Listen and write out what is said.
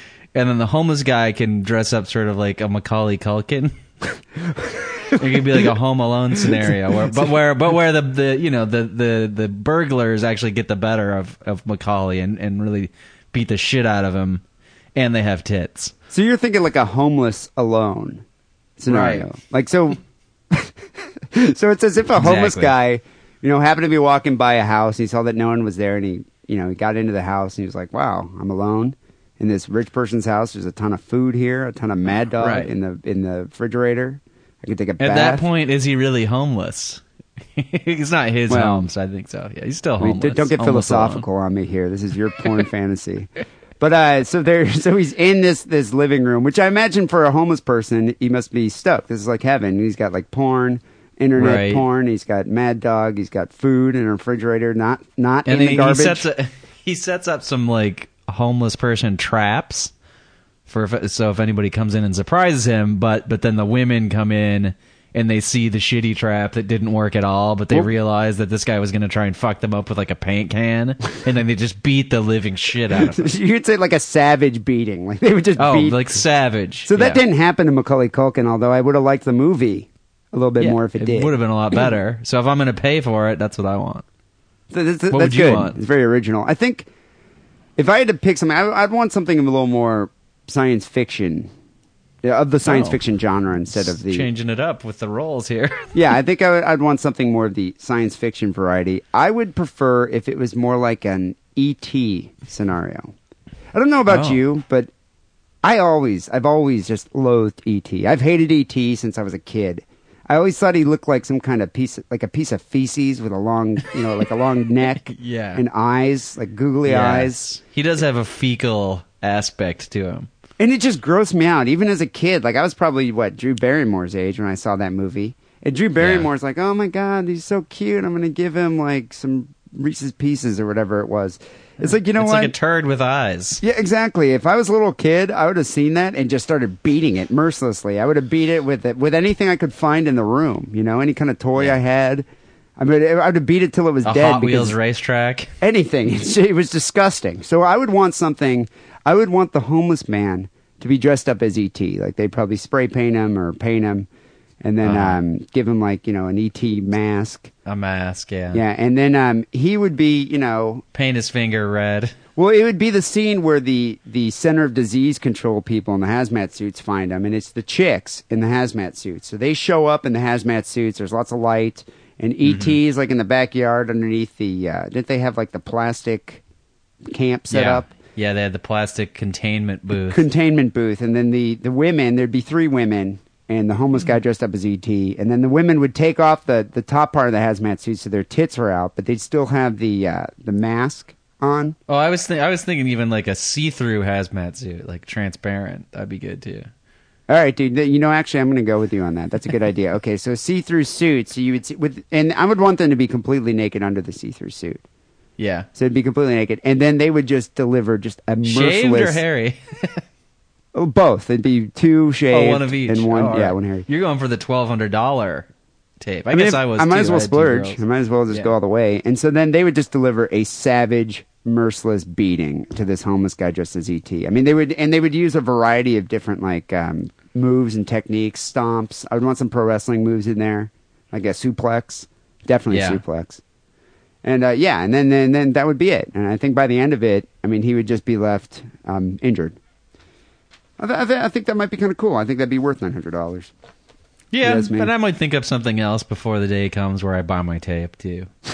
and then the homeless guy can dress up sort of like a Macaulay Culkin. it could be like a Home Alone scenario, where, but where but where the, the you know the, the, the burglars actually get the better of, of Macaulay and, and really beat the shit out of him, and they have tits. So you're thinking like a homeless alone scenario. Right. Like so So it's as if a homeless Exactly. guy, you know, happened to be walking by a house, he saw that no one was there and he, you know, he got into the house and he was like, "Wow, I'm alone in this rich person's house. There's a ton of food here, a ton of Mad Dog Right. in the in the refrigerator. I can take a bath. At bath." that point, is he really homeless? it's not his Well- home, so I think so. Yeah, he's still I mean, homeless. don't get Homeless alone. philosophical on me here. This is your porn fantasy. But uh, so there, so he's in this this living room, which I imagine for a homeless person, he must be stoked. This is like heaven. He's got like porn, internet Right. porn. He's got Mad Dog. He's got food in a refrigerator, not not And in then the he garbage. sets a, he sets up some like homeless person traps for if, so if anybody comes in and surprises him, but but then the women come in and they see the shitty trap that didn't work at all, but they Well- realize that this guy was going to try and fuck them up with like a paint can, and then they just beat the living shit out of him. You'd say like a savage beating, like they would just Oh, beat. like savage. so that Yeah. didn't happen to Macaulay Culkin, although I would have liked the movie a little bit Yeah, more if it, did. It would have been a lot better. So if I'm going to pay for it, that's what I want. So that's, What that's would you good. want? It's very original. I think if I had to pick something, I, I'd want something a little more science fiction, of the science Oh. fiction genre instead of the. changing it up with the roles here. Yeah, I think I would, I'd want something more of the science fiction variety. I would prefer if it was more like an ET scenario. I don't know about Oh. you, but I always, I've always just loathed ET. I've hated ET since I was a kid. I always thought he looked like some kind of piece, like a piece of feces with a long, you know, like a long neck Yeah. and eyes, like googly eyes. He does have a fecal aspect to him. And it just grossed me out, even as a kid. Like I was probably what Drew Barrymore's age when I saw that movie. And Drew Barrymore's like, "Oh my god, he's so cute. I'm gonna give him like some Reese's Pieces or whatever it was." It's like you know it's what? like a turd with eyes. yeah, exactly. If I was a little kid, I would have seen that and just started beating it mercilessly. I would have beat it with it with anything I could find in the room. You know, any kind of toy I had. I mean, I would have beat it till it was A dead. Hot Wheels racetrack. anything. It was disgusting. So I would want something. I would want the homeless man to be dressed up as ET. Like they'd probably spray paint him or paint him, and then Uh-huh. um, give him like you know an ET mask. A mask, yeah. Yeah, and then um, he would be you know. Paint his finger red. Well, it would be the scene where the, the center of disease control people in the hazmat suits find him, and it's the chicks in the hazmat suits. So they show up in the hazmat suits. There's lots of light, and ET is like in the backyard underneath the. Uh, didn't they have like the plastic camp set yeah. up? Yeah, they had the plastic containment booth. containment booth, and then the the women there'd be three women, and the homeless guy dressed up as ET, and then the women would take off the the top part of the hazmat suit so their tits were out, but they'd still have the uh, the mask on. oh, I was th- I was thinking even like a see-through hazmat suit, like transparent. That'd be good too. All right, dude. You know, actually, I'm going to go with you on that. That's a good idea. Okay, so see-through suit. So you would see with, and I would want them to be completely naked under the see-through suit. Yeah. So it'd be completely naked, and then they would just deliver just a Shaved or hairy? Oh, both. It'd be two shaved oh, one of each. and one, Oh, yeah, right. one hairy. You're going for the twelve hundred dollar tape. I, mean, guess I was. I might too. as well splurge. I might as well just Yeah. go all the way. And so then they would just deliver a savage, merciless beating to this homeless guy dressed as ET. I mean, they would, and they would use a variety of different like um, moves and techniques, stomps. I would want some pro wrestling moves in there, like a suplex, definitely Yeah. suplex. And uh, yeah, and then, then then that would be it. And I think by the end of it, I mean, he would just be left um, injured. I, th- I, th- I think that might be kind of cool. I think that'd be worth nine hundred dollars. Yeah, but I might think of something else before the day comes where I buy my tape too.